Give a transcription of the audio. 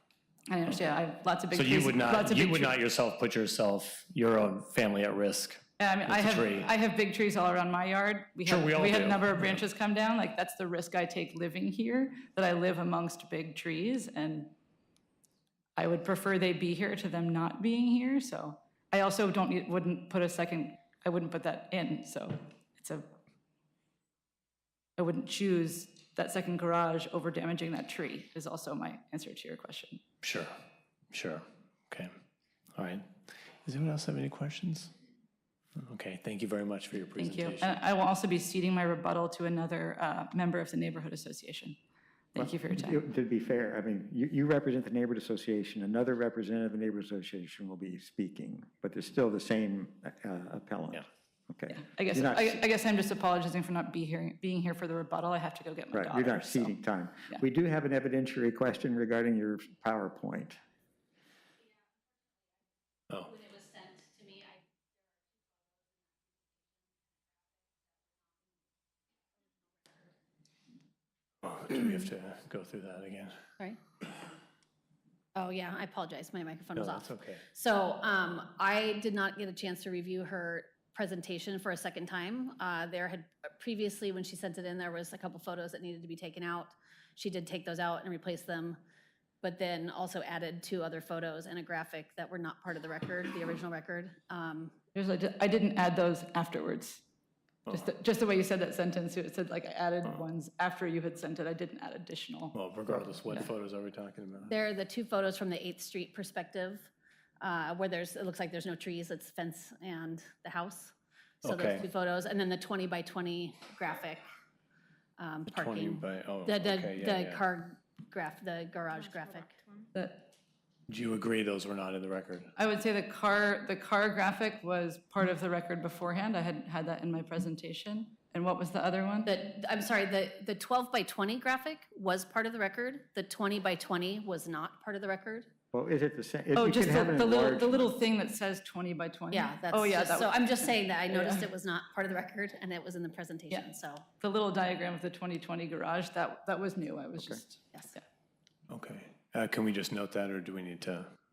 I understand, I have lots of big So trees. you would lots not, of you big would tre- not yourself put yourself, your own family at risk? Yeah, I mean, I with the tree. have, I have big trees all around my yard. We Sure, have, we all we have do, a number of yeah. branches come down, like, that's the risk I take living here, that I live amongst big trees, and I would prefer they be here to them not being here, so. I also don't, need- wouldn't put a second, I wouldn't put that in, so it's a, I wouldn't choose that second garage over damaging that tree, is also my answer to your question. Sure, sure. Okay, all right. Does anyone else have any questions? Okay, thank you very much for your Thank you. Uh, presentation. And I will also be ceding my rebuttal to another uh, member of the neighborhood association. Thank you for your time. You- To be fair, I mean, you, you represent the neighborhood association, another representative of the neighborhood association will be speaking, but they're still the same uh, appellant. Okay. I guess, You're not- I I guess I'm just apologizing for not be here, being here for the rebuttal. I have to go get my Right, you're daughter. not ceding time. We do have an evidentiary question regarding your PowerPoint. Oh, when it was sent to me, I oh, do we have to go through that again? Right. Oh, yeah, I apologize. My microphone No, was that's off. okay. So um, I did not get a chance to review her presentation for a second time. Uh, There had, previously, when she sent it in, there was a couple photos that needed to be taken out. She did take those out and replace them, but then also added two other photos and a graphic that were not part of the record, the original record. Um, Here's what I did- I didn't add those afterwards. Oh. Just, the- just the way you said that sentence, it said like I added ones after you had sent it. I didn't add additional. Well, regardless, what photos are we talking about? There are the two photos from the 8th Street perspective, uh, where there's, it looks like there's no trees, it's fence and the house. So Okay. those two photos, and then the 20 by 20 graphic um, Twenty parking. by, oh, The, okay, the, yeah, the yeah. car graph, the garage graphic. That- Do you agree those were not in the record? I would say the car, the car graphic was part of the record beforehand. I had had that in my presentation. And what was the other one? The, I'm sorry, the, the 12 by 20 graphic was part of the record, the 20 by 20 was not part of the record. Well, is it the same? if Oh, you just can the, have an the little, enlarged- the little thing that says 20 by 20? Yeah, that's Oh, yeah, just, that so was, I'm just saying that I noticed it was not part of the record, and it was in the Yeah. presentation, so, the little diagram of the 2020 garage, that, that was new. I was just, yes. Okay, Uh, can we just note that, or do we need to?